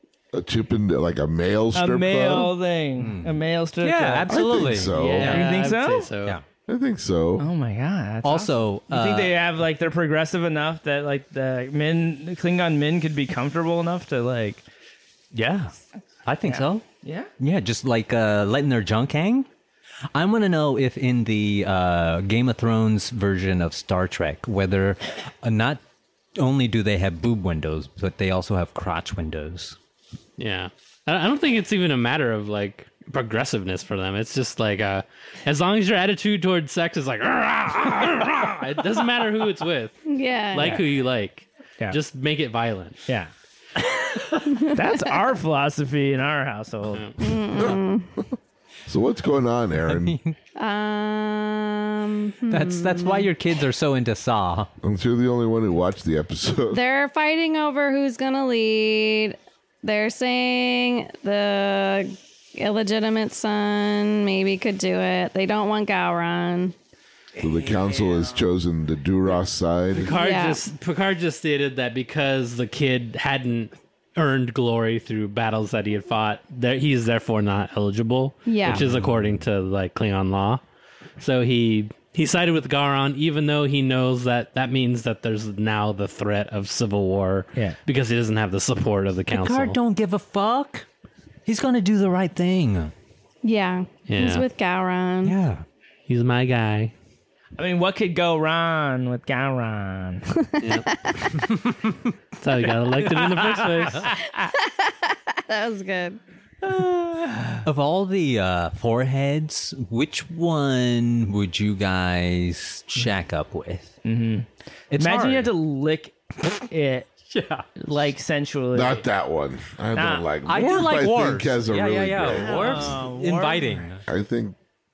a chip in like a male A strip male club. thing. A male strip Yeah, club. absolutely. I think so. Yeah. You think I'd so? Uh, say so. Yeah. I think so. Oh my god. that's Also, I think uh, they have like they're progressive enough that like the men the Klingon men could be comfortable enough to like yeah, I think so. yeah Yeah, just like uh, letting their junk hang. I want to know if in the uh, Game of Thrones version of Star Trek, whether uh, not only do they have boob windows, but they also have crotch windows. Yeah. I I don't think it's even a matter of like progressiveness for them. It's just like uh as long as your attitude towards sex is like "Arrgh, arrgh, arrgh," it doesn't matter who it's with. yeah. Like who you like. Yeah. Just make it violent. yeah. That's our philosophy in our household. So what's going on, Aaron? um, hmm. That's that's why your kids are so into Saw. I'm sure the only one who watched the episode. they're fighting over who's gonna lead. They're saying the illegitimate son maybe could do it. They don't want Gowron. So the council has chosen the Duras side. Picard Yeah. just Picard just stated that because the kid hadn't earned glory through battles that he had fought, that he is therefore not eligible. Yeah. Which is according to like Klingon law. So he he sided with Garon, even though he knows that that means that there's now the threat of civil war. Yeah. Because he doesn't have the support of the council. Picard don't give a fuck. He's gonna do the right thing. Yeah, he's Yeah. with Gowron. Yeah. He's my guy. I mean, what could go wrong with Gowron? That's how he got elected in the first place. That was good. Of all the uh, foreheads, which one would you guys shack up with? Mm-hmm. It's Imagine hard. you have to lick it Yeah. like sensually. Not that one. I don't like. I do Worf, like I think Worf. has a yeah, really yeah, great- yeah. Worf's inviting. I think,